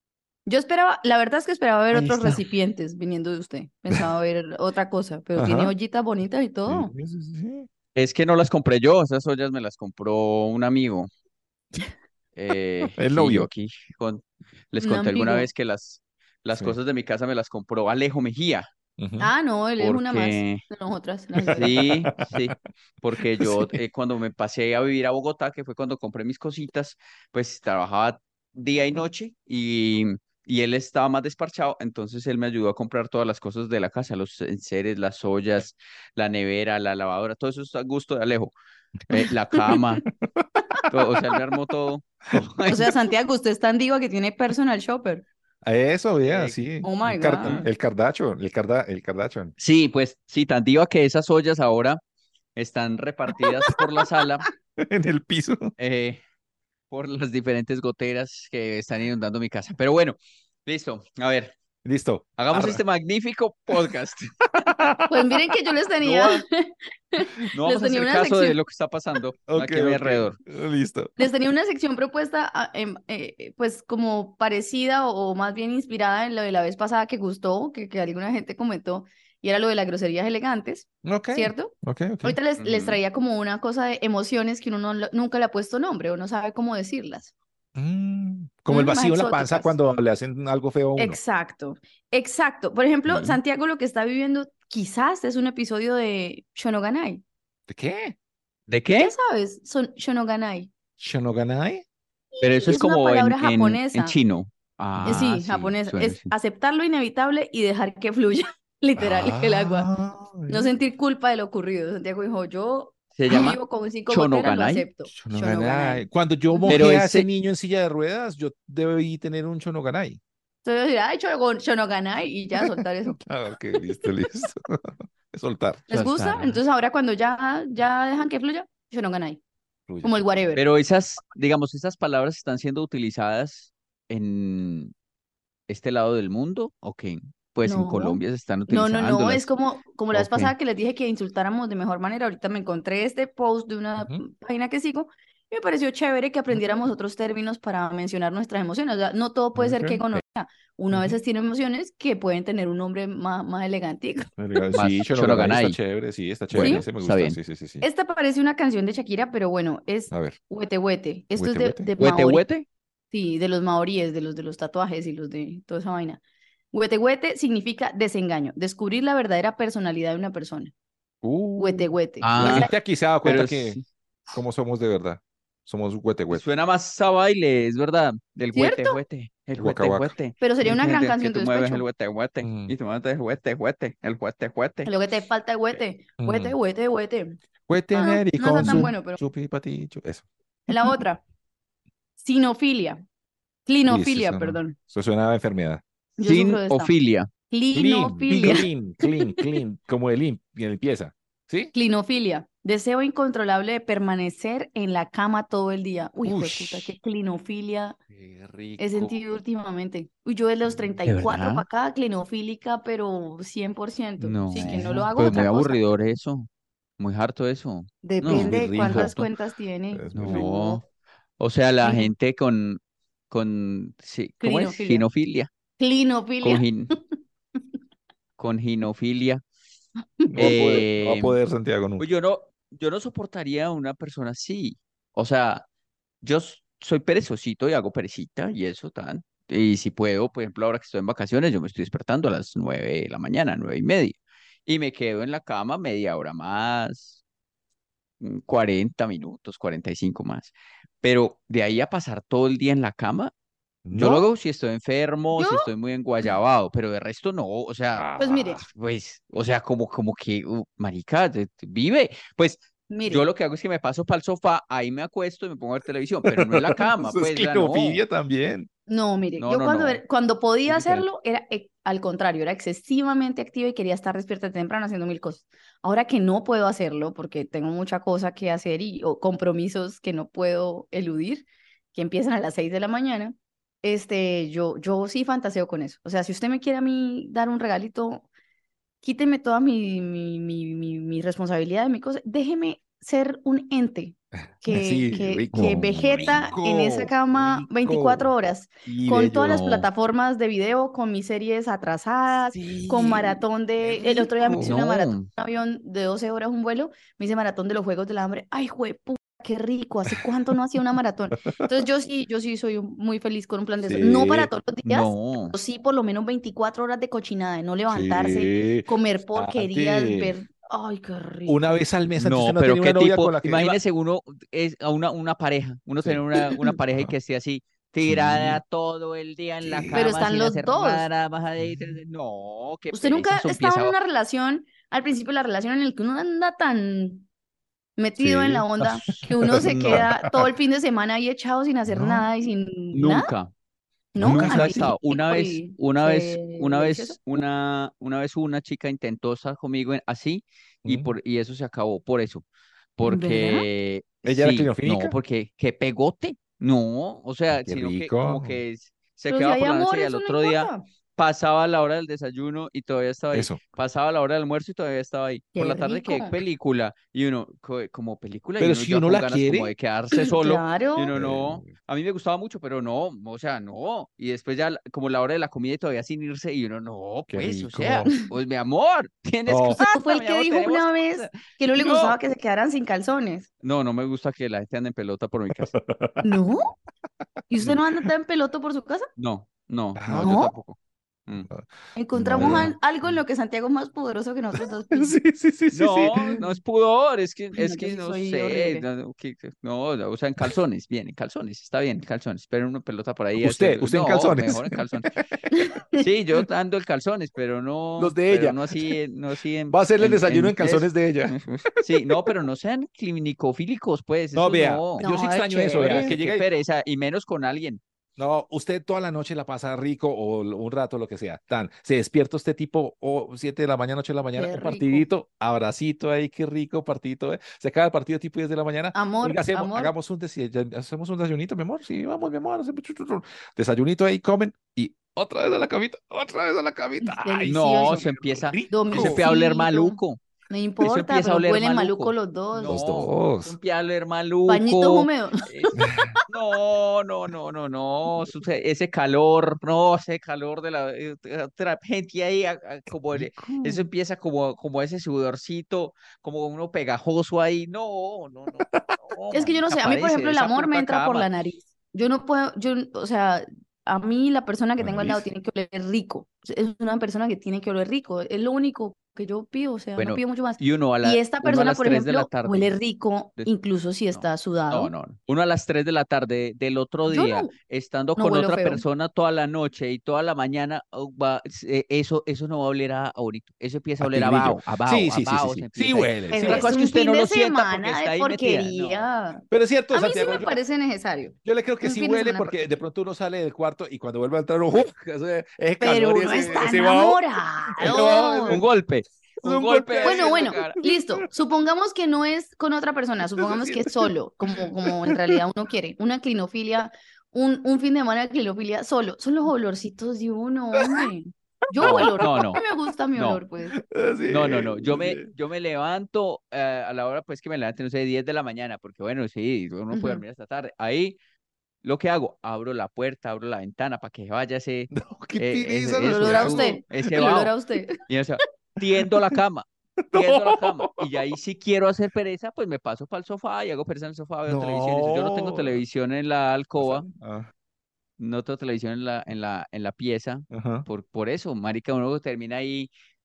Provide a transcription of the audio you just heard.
Yo esperaba, la verdad es que esperaba ver Ahí otros está. recipientes viniendo de usted. Pensaba ver otra cosa, pero tiene Ajá. ollitas bonitas y todo. Sí, sí, sí, sí. Es que no las compré yo, esas ollas me las compró un amigo. Eh, sí, yo El novio. aquí con- les Un conté alguna amigo. vez que las, las Sí. cosas de mi casa me las compró Alejo Mejía. Ujú. Ah, no, él es una más Porque, de nosotras. las de- sí, sí, porque yo Sí. eh, cuando me pasé a vivir a Bogotá, que fue cuando compré mis cositas, pues trabajaba día y noche y, y él estaba más desparchado, entonces él me ayudó a comprar todas las cosas de la casa, los enseres, las ollas, la nevera, la lavadora, todo eso está a gusto de Alejo, eh, la cama, todo, o sea, él me armó todo. todo ahí. O sea, Santiago, usted es tan diva que tiene personal shopper. Eso, vea, Eh, sí. oh my Un carta- God. El Kardashian, el, carda, el Kardashian. Sí, pues sí, tan diva que esas ollas ahora están repartidas por la sala. en el piso. eh, por las diferentes goteras que están inundando mi casa. Pero bueno, listo. A ver, Listo. hagamos Arra. este magnífico podcast. Pues miren que yo les tenía, No vamos Les a tenía hacer una caso de sección. lo que está pasando Ok, aquí a mi ok. alrededor. Listo. les tenía una sección propuesta, ah, em, eh, pues como parecida o, o más bien inspirada en lo de la vez pasada que gustó, que, que alguna gente comentó, y era lo de las groserías elegantes, Ok, ¿cierto? ok, ok. Ahorita les, les Ujú. traía como una cosa de emociones que uno no lo- nunca le ha puesto nombre o no sabe cómo decirlas. Mm, como el Mm, más vacío en la panza exóticas. cuando le hacen algo feo a uno. Exacto, exacto. Por ejemplo, Ujú. Santiago lo que está viviendo quizás es un episodio de Shonoganai. ¿De qué? ¿De ¿Ya ¿Eh? qué? sabes? Son Shonoganai. ¿Shonoganai? Pero eso es es una como en, palabra en- en japonesa. chino. Eh, Ah, sí, japonés. suena, es sí. aceptar lo inevitable y dejar que fluya, literal, el agua. Ah, No eh. sentir culpa de lo ocurrido. Santiago dijo, yo Se llama vivo con cinco goteras, lo Shonoganai. acepto. Shonoganai. Shonoganai. Cuando yo Ujú. mojé Pero a ese ese- niño en silla de ruedas, yo debí tener un Shonoganai. Entonces decir, ay, Shonogon- Shonoganai, y ya soltar eso. Ah, ok, listo, listo. Soltar. ¿Les gusta? Soltar. Entonces ahora cuando ya, ya dejan que fluya, Shonoganai, Fluye, como el fluye. whatever. Pero esas, digamos, esas palabras están siendo utilizadas en este lado del mundo, ¿o qué? Pues en No. Colombia se están No, no, no, utilizándolas. es como, como la vez Ok. pasada que les dije que insultáramos de mejor manera. Ahorita me encontré este post de una Ujú. página que sigo y me pareció chévere que aprendiéramos otros términos para mencionar nuestras emociones. O sea, no todo puede ser Ok. que gonorrea. Uno a Ujú. veces tiene emociones que pueden tener un nombre más, más elegantico. Verga, Más Sí, Shonoganai está Shonoganai. chévere, sí, está Bueno, chévere, ese me está gusta, bien. sí, sí, sí, sí. Esta parece una canción de Shakira, pero bueno, es A ver, Huete Huete. Esto es de, Huete Huete. de ¿Huete, Maori. huete? Sí, de los maoríes, de los de los tatuajes y los de toda esa vaina. Huete huete significa desengaño, descubrir la verdadera personalidad de una persona. Huete uh, huete. la Ah, Es la- gente aquí se ha dado cuenta Pero que sí, cómo somos de verdad, somos huete huete. suena más a baile, es verdad, del huete, ¿Cierto? huete, el El guaca, huete, guaca. huete. Pero sería Es una gran que canción tú de mueves despecho. el huete, huete, Mm. y tú mueves el huete, huete, el huete, huete. Lo que te falta es huete. Huete, Mm. huete, huete. Huete Ah, no, Neri no está con tan su, bueno, pero su pipatillo, eso. la otra. Sinofilia. Uy, eso Clinofilia, suena, perdón. eso suena a enfermedad. Yo sufro de esta. Sinofilia. Clean, Clinofilia. clean, clean, clean, como el lim- y limpieza, ¿sí? Clinofilia. Deseo incontrolable de permanecer en la cama todo el día. Uy, hijo de puta, Ush. qué clinofilia. Qué He rico. Mm, sentido últimamente. Uy, yo de los ¿De 34 verdad? para acá, clinofílica, pero 100%. Sí, eh, que no lo No, hago pues muy otra cosa. aburridor eso, muy harto eso. Es No, Depende muy de rico, cuántas harto. cuentas tiene. es muy rico. No, No, o sea, la clino, gente con, con, sí, ¿cómo es? clinofilia. Ginofilia, con Clinofilia. gin, con ginofilia. No va a poder, no va a Eh, poder Santiago pues nunca. yo no, yo no soportaría a una persona así. O sea, yo s- soy perezosito y hago perecita y eso tan. Y si puedo, por ejemplo, ahora que estoy en vacaciones, yo me estoy despertando a las nueve de la mañana, nueve y media, y me quedo en la cama media hora más, mm, 40 minutos, 45 más. Pero de ahí a pasar todo el día en la cama, yo lo ¿No? hago si estoy enfermo, Yo, si estoy muy enguayabado, pero de resto no, o sea, pues mire, Ah, pues, o sea, como, como que, uh, marica, te- te- vive. Pues yo mire. lo que hago es que me paso para el sofá, ahí me acuesto y me pongo a ver televisión, pero no en la cama, eso es pues, o sea, no, clinofilia también. No, mire, no, yo no, cuando, no, era- cuando es podía diferente. hacerlo era ex- al contrario, era excesivamente activa y quería estar despierta temprano haciendo mil cosas. Ahora que no puedo hacerlo porque tengo mucha cosa que hacer y o compromisos que no puedo eludir, que empiezan a las 6 de la mañana, este, yo, yo sí fantaseo con eso. O sea, si usted me quiere a mí dar un regalito, quíteme toda mi, mi, mi, mi, mi responsabilidad, mi cosa, déjeme ser un ente que, Sí, que, que rico, vegeta en esa rico, cama 24 rico. horas, Y con bello. todas las No, plataformas de video, con mis series atrasadas, con Sí, maratón qué de... El otro día me hice rico. una maratón, no, un avión de 12 horas, un vuelo, me hice maratón de los Juegos del Hambre. ¡Ay, jueputa! Qué rico, ¿hace cuánto no hacía una maratón? Entonces yo sí, yo sí soy un- muy feliz con un plan de eso. No para Sí, todos los días, no, pero sí por lo menos 24 horas de cochinada, de no levantarse, sí. comer porquerías, Santi, ver, ay, qué una rico. vez al mes, Santi, usted No, no pero tenía una qué novia tipo, con la que iba. imagínese uno es a una, una pareja, uno tener Sí, una, una pareja y ajá, que esté así tirada sí, todo el día en la Pero cama sí. están sin los hacer dos. Mm. nada, bajadita, sí. no, qué pereza, ¿Usted nunca eso estaba empieza, en una relación, al principio la relación en el que uno anda tan metido en la Sí. onda que uno se no, queda todo el fin de semana ahí echado sin hacer No, nada y sin nada, nunca, ¿no? nunca he Santi. estado, una Antibiótico vez, y una vez, fue una delicioso. vez, una, una vez una chica intentó estar conmigo en- así y Mm. por, y eso se acabó, por eso, ¿Verdad? porque, ¿Ella era sí, no, clinofílica? porque, qué pegote, no, o Ay, sea, qué sino que como rico. que es- se Pero si quedaba hay por la noche amor, y al eso no otro día, importa. pasaba la hora del desayuno y todavía estaba ahí. Mm. Eso. Pasaba la hora del almuerzo y todavía estaba ahí. ¡Qué Por la tarde, que rico! película? Y uno, co- como película, y Pero si ya uno con la ganas como quiere. de quedarse solo. Claro. Y uno no. Eh, A mí me gustaba mucho, pero no, o sea, no. Y después ya la- como la hora de la comida y todavía sin irse y uno, no, Qué pues, o sea, rico. Oh. pues mi amor, tienes No. que Eso Fue el mi que amor, dijo tenemos una que vez usar. que no le No. gustaba que se quedaran sin calzones. No, no me gusta que la gente ande en pelota por mi casa. ¿No? ¿Y usted no anda en peloto por su casa? No, no, Ah, no, yo ¿no? tampoco. Mm. Encontramos No. al- algo en lo que Santiago es más poderoso que nosotros dos. Sí, sí, sí, sí, sí. No, no es pudor, es que, no, es yo que sí no soy sé, horrible. no, no, que- que- no, no, o sea, en calzones, bien, en calzones, está bien, en calzones, pero una pelota por ahí. Usted, haciendo- usted en no, calzones. mejor en calzones. Sí, yo ando en calzones, pero no, Los de pero ella. no así, en- no así en. Va a hacerle el desayuno en eso. calzones de ella. Sí, no, pero no sean clinicofílicos, pues, No, eso vea, no. yo sí No, extraño es eso, vea, chévere. que Qué llega y- pereza, y menos con alguien. No, usted toda la noche la pasa rico o l- un rato, lo que sea. Tan, se despierta usted tipo o 7 de la mañana, 8 de la mañana, Qué un rico. partidito, abracito ahí, qué rico partidito. eh. Se acaba el partido tipo 10 de la mañana. Amor, Oiga, hacemos, amor. hagamos un desayuno, hacemos un desayunito, mi amor. Sí, vamos, mi amor. hacemos chu, chu, chu. Desayunito ahí, comen y otra vez a la camita, otra vez a la camita. Es Ay, No, delicioso. se empieza, Domingo. se empieza a oler Cosito. maluco. No importa, empieza a pero oler huelen maluco. maluco los dos. No, Los se dos. empieza a oler maluco. Pañitos húmedos. Eh, No, no, no, no, no. su- se- Ese calor, no, ese calor de la eh, otra gente ahí, a- a- como el- eso empieza como, como ese sudorcito, como uno pegajoso ahí. No, no, no. no, Es que yo no sé, marica, a mí, por parece ejemplo, el esa amor me puta entra por cama. la nariz. Yo no puedo, yo, o sea, a mí la persona que La tengo al lado nariz. tiene que oler rico. Es una persona que tiene que oler rico. Es lo único que yo pido, o sea, no Bueno, pido mucho más. Y uno a la, Y esta uno a persona, las por 3 de la ejemplo, tarde. huele rico, De- incluso si No, está No, sudado. no, no. Uno a las 3 de la tarde del otro Yo día, no. estando No con huelo otra feo. persona toda la noche y toda la mañana, oh, va- eh, eso, eso no va a oler a ahorita. Eso empieza a A oler a tigrillo. bao, a bao, Sí, a sí, sí, bao, se sí, sí. Sí empieza ahí. huele, sí Pero Otra es huele. cosa es que un usted fin no de lo sienta porque semana está de ahí metida, no. porquería. Pero es cierto, A mí sí Santiago, me yo- parece necesario. Yo le creo que Un sí fin de huele semana porque porque- de pronto uno sale del cuarto y cuando vuelve a entrar, ¡uf! ese, ese Pero calor y uno ese, está ese vaho, vaho, Un enamorado. golpe. un Un golpe golpe. ahí en la Bueno, bueno, cara. listo. Supongamos que no es con otra persona, supongamos que es solo, como, como en realidad uno quiere. Una clinofilia, un, un fin de semana de clinofilia solo. Son los olorcitos de uno, hombre. Yo No, huelo rico. no, no. A mí me gusta mi No. olor, pues. sí, No, no, no. Yo sí. me, yo me levanto eh, a la hora, pues que me levante, no sé, 10 de la mañana, porque bueno, sí, uno Ujú. puede dormir hasta tarde. Ahí, lo que hago, abro la puerta, abro la ventana para que vaya ese, No, qué eh, ese- pereza, El ese no, olor a no, vaho, usted. ese El olor vaho. a usted. Y o sea, tiendo la cama, tiendo la cama. Y ya ahí si quiero hacer pereza, pues me paso para el sofá y hago pereza en el sofá, veo televisión. Eso, Yo no tengo No. televisión en la alcoba, Ah, no tengo televisión en la, en la, en la pieza. ajá. Por, por eso, marica, uno termina ahí